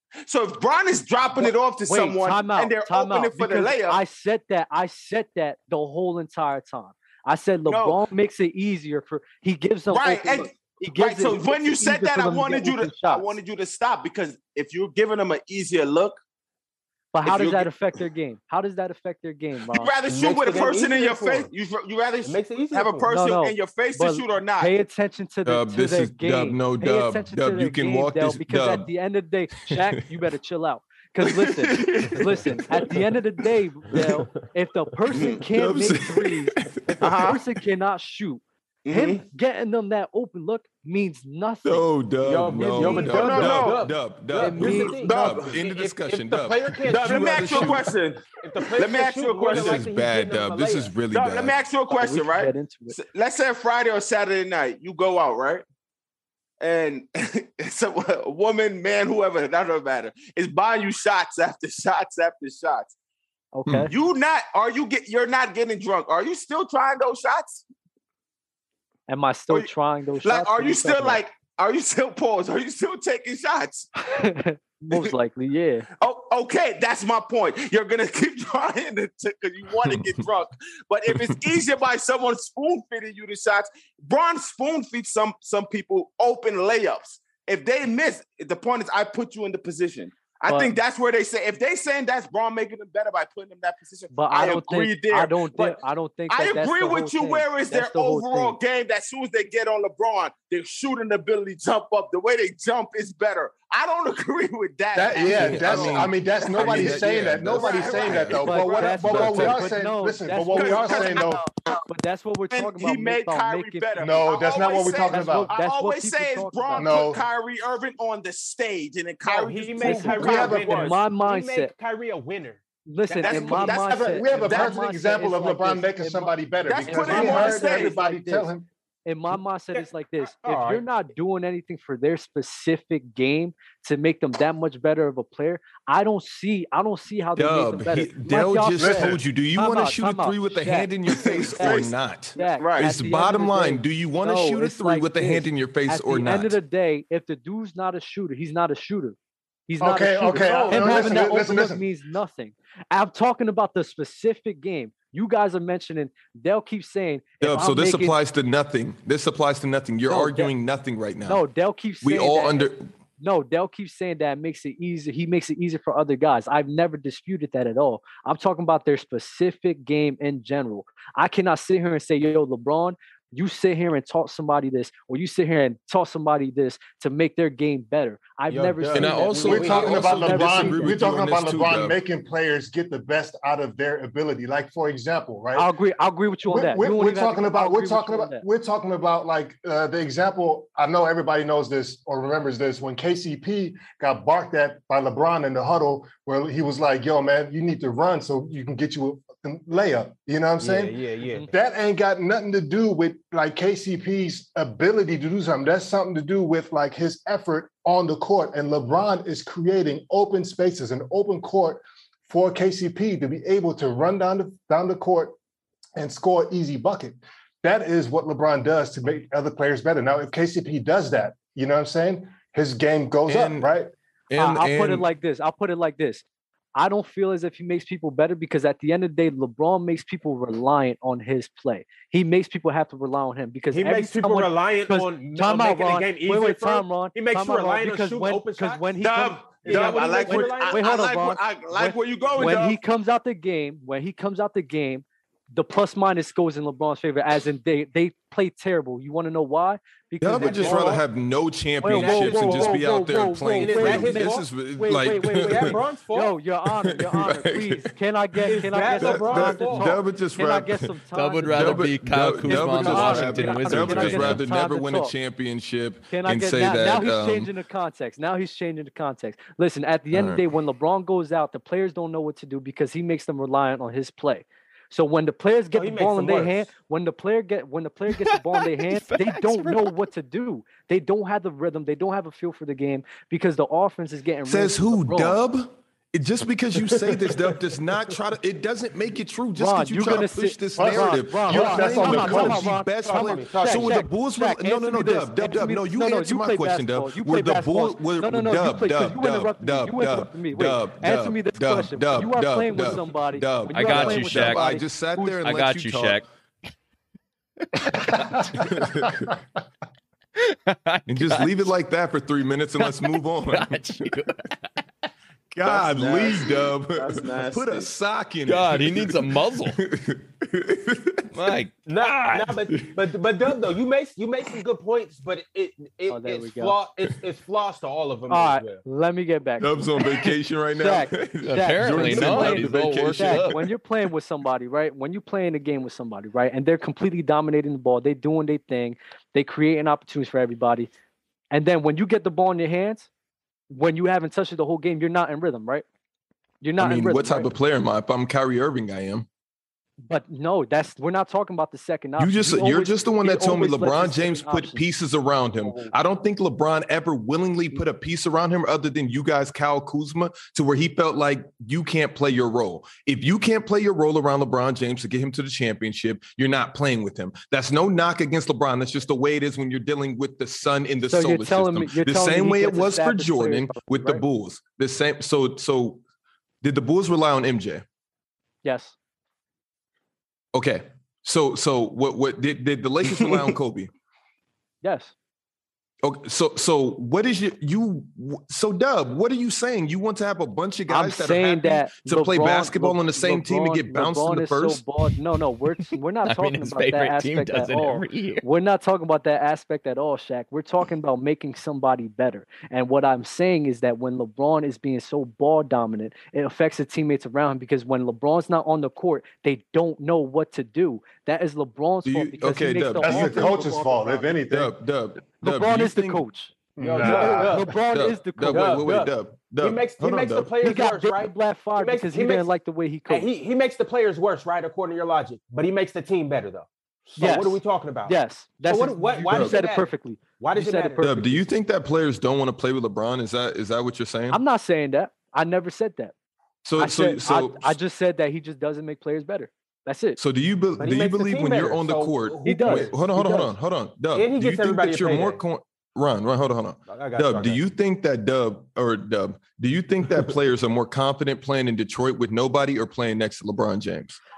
So if Bron is dropping it off to Wait, someone time out, and they're time opening out, for the because layup, I said that. I said that the whole entire time. I said No. LeBron makes it easier for. He gives them right? open and- looks. He gives right. it- So he when makes you it said easier that, for I them to wanted get you to, open I shots. wanted you to stop because if you're giving them an easier look, But how if you does that get- affect their game? How does that affect their game, you'd Ron? rather It shoot makes with a the game person in easier your for face. 'em. You you rather It makes it easier. have a for 'em. person no. in your face to But shoot or not. Pay attention to the Dub, to this their is game. Dub. No, Pay Dub. attention to Dub, their you can game, walk Dell, this. because Dub. at the end of the day, Shaq, you better chill out. Because listen, listen, at the end of the day, Dell, if the person can't Dub make said- threes, if the Uh-huh. person cannot shoot, Mhm. him getting them that open look means nothing. No, Dub. Yo, no, yo, but Dub, Dub, no, no. Dub, Dub, But Dub, here's the Dub, thing. Dub. If- End of if- discussion, If the Dub. player can't Dub, shoot, let me rather ask you a shoot. question. if the player Let me can't ask you shoot, a more than This is likely he's bad, getting them Dub. a This is layup. really Dub, let me bad. ask you a Oh, we question, should right? Get into it. S- Let's say Friday or Saturday night, you go out, right? And so a woman, man, whoever, that doesn't matter, is buying you shots after shots after shots. Okay. You not are you get you're not getting drunk. Are you still trying those shots? Am I still you- trying those Like, shots? are What you talking still about? like are you still paused? Are you still taking shots? Most likely, yeah. Oh, okay, that's my point. You're gonna keep trying to because you want to get drunk. But if it's easier by someone spoon feeding you the shots, Braun spoon feeds some some people open layups. If they miss, the point is I put you in the position. I But- think that's where they say if they saying that's Braun making them better by putting them in that position. But I, I don't agree think there, I don't think but I don't think I that that's agree the with whole you. thing. Where is That's their the whole overall thing. game? That as soon as they get on LeBron, their shooting ability jump up. The way they jump is better. I don't agree with that. That at yeah, all. that's I mean, that's nobody's that- saying yeah, that. Nobody's that's- saying that though. But But, what that's but what what- we are but saying, no, listen, but that's what we what- are saying though, But that's what we're And talking about. he made about Kyrie making- better. No, I that's not always what we're say- talking That's about. what- I that's what always people say is talk Braun about. No. put Kyrie Irving on the stage, and then No, Kyrie. he just made takes who Kyrie we have a- Kyrie was. winner. My He made mindset. Kyrie a winner. Listen, That's in what- my that's we have mindset, a, we have a in my perfect mindset, example it's of like LeBron this. making In my- somebody better That's because we putting him on the heard stage. everybody Like this. tell him in my mindset it's like this if All you're right. not doing anything for their specific game to make them that much better of a player i don't see i don't see how they made them Dub, better he, Like Dell y'all just said, told you, do you Time want to out, shoot a time out. three with a Shaq, hand in your face or Face. not? Shaq, Right. at It's the end of bottom the line. day- do you want to no, shoot a it's three like with a hand this. in your face at or the not? end of the day if the dude's not a shooter he's not a shooter he's not Okay, a shooter okay, him no, having listen, that listen, overlook listen. means nothing i'm talking about the specific game you guys are mentioning they'll keep saying if Dub, so I'm this making- applies to nothing. This applies to nothing. You're No, that- arguing nothing right now. no they'll keep saying we all that if- under. No, Dell keeps saying that makes it easy. He makes it easier for other guys. I've never disputed that at all. I'm talking about their specific game in general. I cannot sit here and say, yo, LeBron, you sit here and taught somebody this, or you sit here and taught somebody this to make their game better. I've Yo, never Dub. seen And I that. also- we're I talking also about never LeBron. seen disagree We're with you talking on about this too, LeBron Dub. making players get the best out of their ability. Like for example, right? I'll agree. I'll agree with you on we're, that. we're- You won't we're even have to- talking I'll about we're agree with talking you on about that. we're talking about like uh, the example. I know everybody knows this or remembers this when KCP got barked at by LeBron in the huddle, where he was like, "Yo, man, you need to run so you can get you a fucking layup." You know what Yeah, I'm saying? yeah, yeah. That ain't got nothing to do with like KCP's ability to do something. That's something to do with like his effort on the court. And LeBron is creating open spaces and open court for KCP to be able to run down the down the court and score easy bucket. That is what LeBron does to make other players better. Now, if KCP does that, you know what I'm saying? His game goes And- up, right? And, I- I'll put it and- like this. I'll put it like this. I don't feel as if he makes people better because at the end of the day, LeBron makes people reliant on his play. He makes people have to rely on him because He every makes people someone- reliant because- on, on Time out, making Ron. the game Wait, easier. wait, for him. time, Ron. He makes Time you out, Ron, reliant on because shooting when- open because shots. when he Dub, comes- Is Dub, that what I he like makes where you I, reliant Wait, I hold on, like Vaughn. where, I like When- where you going, when Dub. he comes out the game, when he comes out the game, the plus minus goes in LeBron's favor, as in they they play terrible. You want to know why? Because Dub would they just ball- rather have no championships whoa, and just whoa, be whoa, out there whoa, playing. whoa, for wait, them. wait, This wait, is Wait, like wait, wait, wait. That Braun's fault? Yo, Your Honor, Your Honor, Like- please. Can I get Is can I that get some Dub- LeBron's time Dub- to fault? talk? Dub would just Can I rather. get some time? Dub would to rather talk? Dub- be Kyle Dub- Kuzma Dub would on the just Washington rather- Wizards Dub would right just now. rather Time never to win a talk. championship Can I and get say now? now that. he's um, changing the context. Now he's changing the context. Listen, at the end of Alright. the day, when LeBron goes out, the players don't know what to do because he makes them reliant on his play. So when the players get he the makes ball in them their hand, worse. when the player get when the player gets the ball in their hands, they Facts, don't bro. know what to do. They don't have the rhythm. They don't have a feel for the game because the offense is getting ran Says through who, LeBron. Dub? It- just because you say this, Dub, does not try to. It doesn't make it true. Just Ron, because you you're try to gonna push sit- this Ron, Ron, narrative, Ron, you're Ron, playing time LeBron as out, time out, Ron, the best time player. out. Shaq, so when the Shaq, Bulls were, Shaq, no, no, answer no, me this, Dub, Dub, answer Dub. me No, this. you No, no, answer you my play question, basketball, Dub. you Were play the Bulls? basketball. were- No, no, no, you Dub, play- 'cause Dub, you Dub, interrupted me, Dub, you interrupted me. Wait, Dub, answer Dub, me this Dub, question. When Dub, you are Dub, playing with Dub, somebody- Dub, when I you are got playing you, with Shaq. I somebody just sat who's- there and I let got you you, talk. Shaq. I And just got- leave it like that for three minutes and let's move on. got you. God, That's leave, nasty. Dub. That's Put nasty. a sock in God, it. he needs a muzzle. Like, Nah, nah, but but but Dub though, you make you make some good points, but it, it Oh, there it's we go. flaw it's it's flaws to all of them All as right, well. let me get back. Dub's on vacation right now. Shaq, apparently Jordan said Shaq, not. love when, the He's you're all playing, washed vacation. Shaq, up. when you're playing with somebody, right? When you're playing a game with somebody, right, and they're completely dominating the ball, they doing their thing, they creating opportunities for everybody, and then when you get the ball in your hands, when you haven't touched it the whole game, you're not in rhythm, right? You're I not in mean, rhythm. what type right? of player am I? If I'm Kyrie Irving, I am. But no, that's we're not talking about the second option. You just He you're always- just the one he that told me always lets LeBron us take James an put option. pieces around him. Oh. Mm. I don't think LeBron ever willingly put a piece around him other than you guys, Kyle Kuzma, to where he felt like you can't play your role. If you can't play your role around LeBron James to get him to the championship, you're not playing with him. That's no knock against LeBron. That's just the way it is when you're dealing with the sun in the So you're solar telling system. me- you're the telling me same he way it gets was for established players Jordan from him, with the right? Bulls. The same. So so did the Bulls rely on MJ? Yes. Okay. So so what what did, did the Lakers rely on Kobe? Yes. Okay, so so what is your you so Dub? What are you saying? You want to have a bunch of guys I'm that are saying happy that to play LeBron- basketball on the same team and LeBron- get bounced in LeBron the is so first? bald. no, no, we're we're not I talking mean, his about favorite that team aspect does at it all. every year. We're not talking about that aspect at all, Shaq. We're talking about making somebody better. And what I'm saying is that when LeBron is being so ball dominant, it affects the teammates around him because when LeBron's not on the court, they don't know what to do. That is LeBron's Do you- fault because okay, he makes Dub, the That's all the offense coach's revolve fault, if around him. anything. Dub, Dub, Dub. LeBron you is the think- coach. Yo, Nah. Dub, LeBron Dub, is the Dub, wait, coach. wait, wait, Dub. Dub, Dub. He makes he Hold on, makes the Dub. He players got worse, Big right? Black Fire makes- because he he didn't makes- like the way he And coached. he he makes the players worse, right? According to your logic, but he makes the team better though. So what are Yes. we talking about? Yes, that's what- ex- what- you- why you does it said it matter? perfectly. Why does You it said it matter? perfect. Dub, do you think that players don't want to play with LeBron? Is that is that what you're saying? I'm not saying that. I never said that. so I so said so I, I just said that he just doesn't make players better. That's it. so do you be, But do he you makes the believe team when you're better, on the so court? He does. Wait, hold on, hold He on, does. hold on, hold on. Dub, And he do you gets think everybody that a you're more payday. con- Run, run, hold on, hold on. I got you, I Dub, do got you think that Dub or Dub, do you think that players are more confident playing in Detroit with nobody or playing next to LeBron James?